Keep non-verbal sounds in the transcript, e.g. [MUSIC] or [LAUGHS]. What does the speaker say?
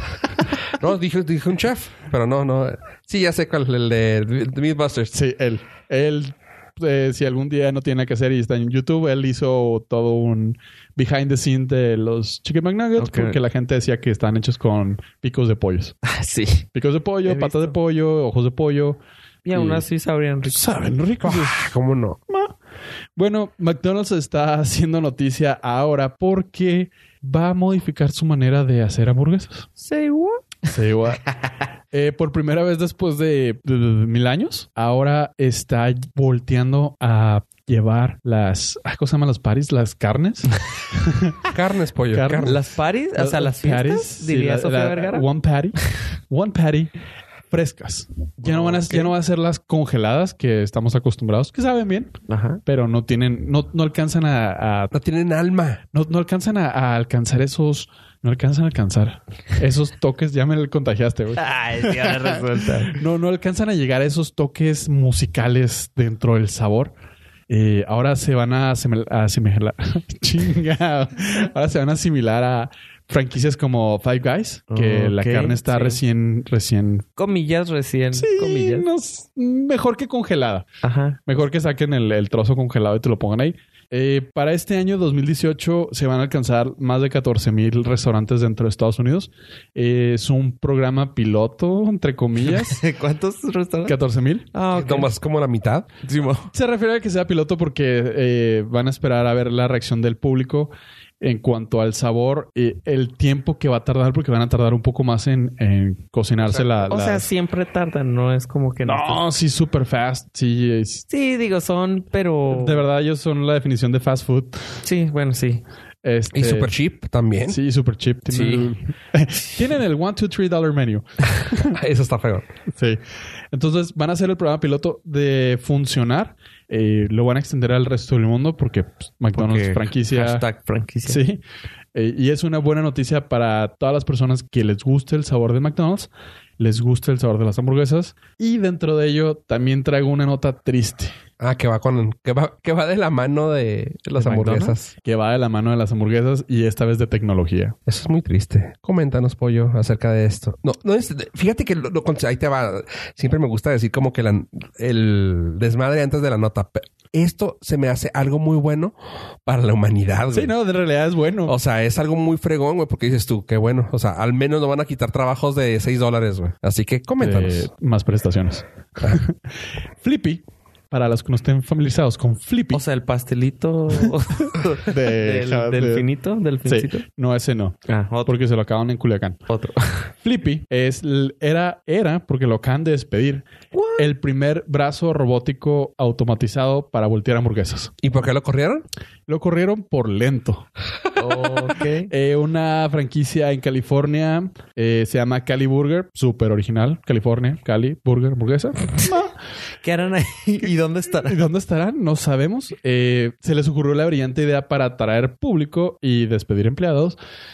No, dije, dije un chef, pero no, no. Sí, ya sé cuál, el de, de Mythbusters. Sí, él. Él, eh, si algún día no tiene nada que hacer y está en YouTube, él hizo todo un behind the scene de los chicken McNuggets Ok. porque la gente decía que están hechos con picos de pollos. [LAUGHS] Ah, sí. Picos de pollo, He patas de visto. pollo, ojos de pollo. Y aún así sabrían rico. Saben ricos. Ah, ¿Cómo no? Bueno, McDonald's está haciendo noticia ahora porque va a modificar su manera de hacer hamburguesas. Say what? [LAUGHS] Sí, gua- Eh, por primera vez después de, de- de- de mil años, ahora está volteando a llevar las... ah, ¿Cómo se llaman las paris? Las carnes. Carnes, pollo. Carne. carnes. Las paris, [LAUGHS] o sea, las fiestas, Patties, sí, diría la- Sofía la- Vergara. One patty. One patty. Frescas. Ya no van a, ya no va a ser las congeladas que estamos acostumbrados, que saben bien, Ajá. pero no tienen, no, no alcanzan a- a No tienen alma. No, no alcanzan a, a alcanzar esos. No alcanzan a alcanzar esos toques. Ya me contagiaste, güey. Ay, sí, ahora resulta. [LAUGHS] No, no alcanzan a llegar a esos toques musicales dentro del sabor. Eh, ahora se van a asemel- a asimilar. [LAUGHS] Chinga. Ahora se van a asimilar a franquicias como Five Guys, que la Ok, carne está sí. recién, recién. Comillas recién. comillas. no es- mejor que congelada. Ajá. [LAUGHS] Mejor que saquen el, el trozo congelado y te lo pongan ahí. Eh, para este año 2018 se van a alcanzar más de 14 mil restaurantes dentro de Estados Unidos. Eh, es un programa piloto, entre [LAUGHS] comillas. ¿Cuántos restaurantes? 14 mil. Ah, ok. Tomas como la mitad. Se refiere a que sea piloto porque eh, van a esperar a ver la reacción del público. en cuanto al sabor, eh, el tiempo que va a tardar, porque van a tardar un poco más en, en cocinarse la... O sea, las- siempre tardan, no es como que no, sí, super fast. Sí, es- Sí, digo, son, pero. de verdad ellos son la definición de fast food. Sí, bueno, sí. Este, Y super cheap también. Sí, super cheap. Sí. Tienen el one, two, three dollar menu. [LAUGHS] Eso está feo. Sí. Entonces van a hacer el programa piloto de funcionar. Eh, lo van a extender al resto del mundo porque pues, McDonald's Porque franquicia. Hashtag franquicia. Sí. Eh, y es una buena noticia para todas las personas que les guste el sabor de McDonald's, les guste el sabor de las hamburguesas. Y dentro de ello también traigo una nota triste Ah, que va con que va, que va de la mano de las ¿De hamburguesas. que va de la mano de las hamburguesas y esta vez de tecnología. Eso es muy triste. Coméntanos, pollo, acerca de esto. No, no es, fíjate que lo- lo- ahí te va. Siempre me gusta decir como que la- el desmadre antes de la nota. Pe- Esto se me hace algo muy bueno para la humanidad. güey. Sí, no, de realidad es bueno. O sea, es algo muy fregón, güey, porque dices tú, qué bueno. O sea, al menos no van a quitar trabajos de 6 dólares, güey. Así que coméntanos. Eh, más prestaciones. [LAUGHS] Flippy, para los que no estén familiarizados con Flippy, O sea, el pastelito [LAUGHS] de- del, ja- del de- finito, del Sí, fincito. no, ese no. Ah, otro. Porque se lo acaban en Culiacán. otro. Flippy es, l- era, era, porque lo acaban de despedir, el primer brazo robótico automatizado para voltear hamburguesas. ¿Y por qué lo corrieron? Lo corrieron por lento. ok. [LAUGHS] Eh, una franquicia en California eh, se llama Cali Burger, súper original. California, Cali, Burger, hamburguesa. ¿Qué harán ahí? [LAUGHS] ¿Y dónde ¿Y estarán? ¿Dónde estarán? No sabemos. Eh, se les ocurrió la brillante idea para atraer público y despedir empleados,